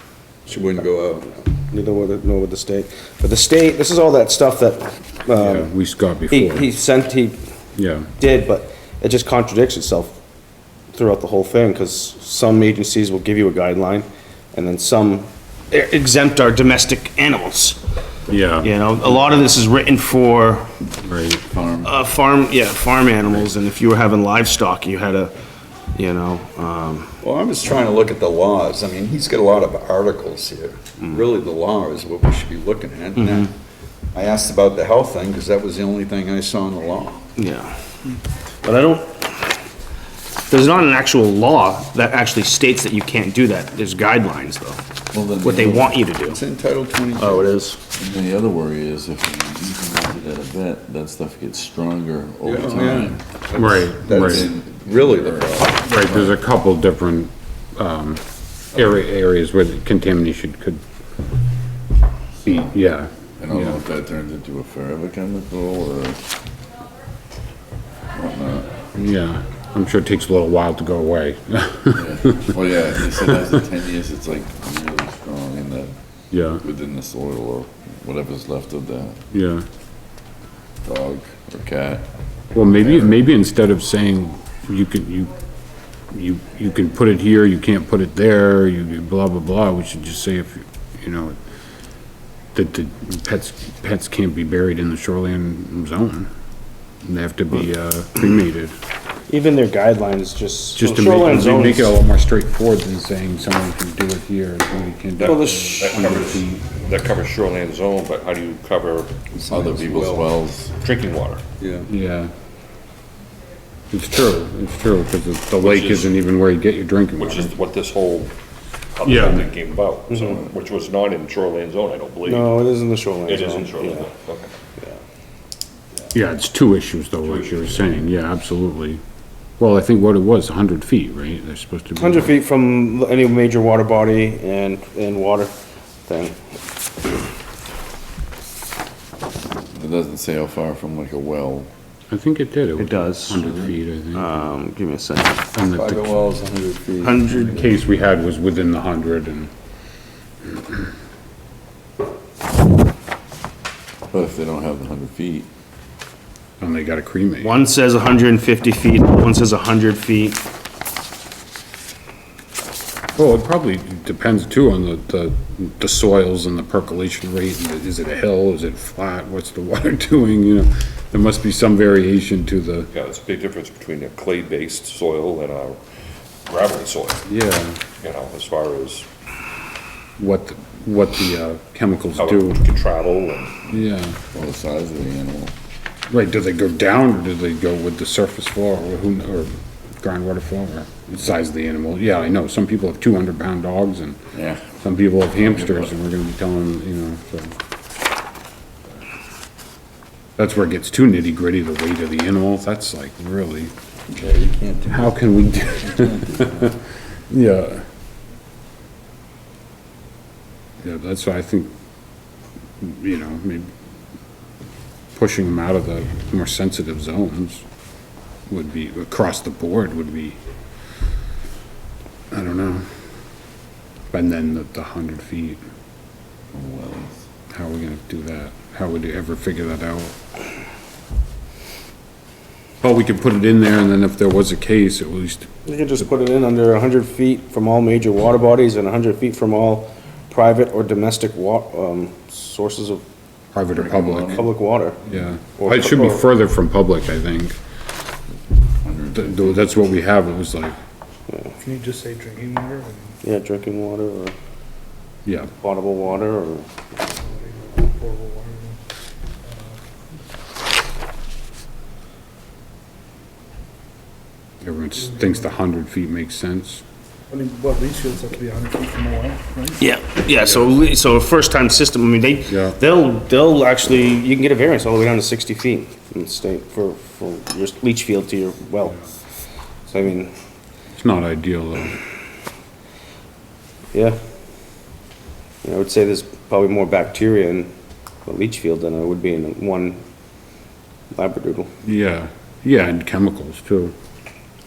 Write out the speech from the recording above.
She wouldn't go out. Neither with, the- nor with the state. But the state, this is all that stuff that, Yeah, um, we got he, before, he sent, he yeah. did, but it just contradicts itself throughout the whole thing, because some agencies will give you a guideline, and then some e, exempt our domestic animals. Yeah. You know, a lot of this is written for, Right. uh, farm, yeah, farm animals, and if you were having livestock, you had a, you know, um, Well, I'm just trying to look at the laws. I mean, he's got a lot of articles here. Really, the law is what we should be looking at. And that- I asked about the health thing because that was the only thing I saw in the law. Yeah, but I don't, there's not an actual law that actually states that you can't do that. There's guidelines, Well, though, then what they the- want you to do. It's in Title 22. is? And then the other worry is if you use it at a vet, that stuff gets stronger over Yeah, oh, time. yeah. Right, That's right, really the problem. right, there's a couple different, um, area, areas where the contamination could be, yeah, I don't know if that turns into a forever chemical or whatnot. yeah. I'm sure it takes a little while to go away, Yeah. Well, yeah, they said after ten years, it's like really strong in the, yeah, within the soil or whatever's left of the yeah. dog or cat. Well, maybe, maybe instead of saying you can, you, you, you can put it here, you can't put it there, you you blah, blah, blah, we should just say if, you- you know, that the pets, pets can't be buried in the shoreline zone. And They have to be, uh, cremated, Even their guidelines just. just to Shoreline make, they zones- make it a lot more straightforward than saying someone can do it here, and somebody can do Well, the it. sh- That covers, that covers shoreline zone, but how do you cover Other people's well. wells, drinking water? Yeah. Yeah. It's true, it's true, because the the lake isn't even where you get your drinking water. Which is what this whole, how the Yeah. whole thing came about, so, which was not in shoreline zone, I don't believe. Mm-hmm. No, it isn't the shoreline. It is zone, in shoreline yeah. zone, okay. Yeah, it's two issues though, like you were saying, yeah, absolutely. Well, I think what it was, hundred feet, right? They're supposed to be. Hundred feet from any major water body and, and water thing. it doesn't say how far from like a well. I think it did. It does. Hundred feet, I think. Um, give me a second. And that oh Private the well is 100 feet. Hundred, case we had was within the hundred and, But if they don't have the hundred feet, and they got to cremate. one says hundred and fifty feet, one says hundred feet. Well, it probably depends too on the, the, the soils and the percolation rate. and the- Is it a hill? Is it flat? What's the water doing? You know, there must be some variation to the, Yeah, there's a big difference between a clay-based soil and a gravelly soil, yeah, you know, as far as what, the- what the uh, chemicals how Oh, do. it can travel and, Yeah. or the size of the animal. Right, do they go down, or do they go with the surface flow, or who, kn- or groundwater flow, or the size of the animal? Yeah, I know, some people have two hundred pound dogs, and Yeah. some people have hamsters, and we're gonna be telling, them, you know, so. That's where it gets too nitty gritty, the weight of the animal, that's like, really, Yeah, you can't do how can we do? Yeah. Yeah, that's why I think, you know, maybe pushing them out of the more sensitive zones would be, across the board would be, I don't know. And then the, the hundred feet, Wells. how are we gonna do that? How would you ever figure that out? Well, we could put it in there, and then if there was a case, at least You can just put it in under hundred feet from all major water bodies and hundred feet from all private or domestic wa, um, sources of private or public. public water. Yeah, Or- it should be or- further from public, I think. Th- th- That's what we have, it was like, Can you just say drinking water? Yeah, drinking water or yeah, potable water or, and potable water? uh, everyone s- thinks the hundred feet makes sense. I mean, what, leach fields have to be hundred feet from a well, right? yeah, yeah, so, le- so a first-time system, I mean, they, Yeah. they'll, they'll actually, you can get a variance all the way down to sixty feet in the state for, for your leach field to your well. So I mean, It's not ideal, though. yeah. Yeah, I would say there's probably more bacteria in a leach field than there would be in one labradoodle. Yeah, yeah, and chemicals, too.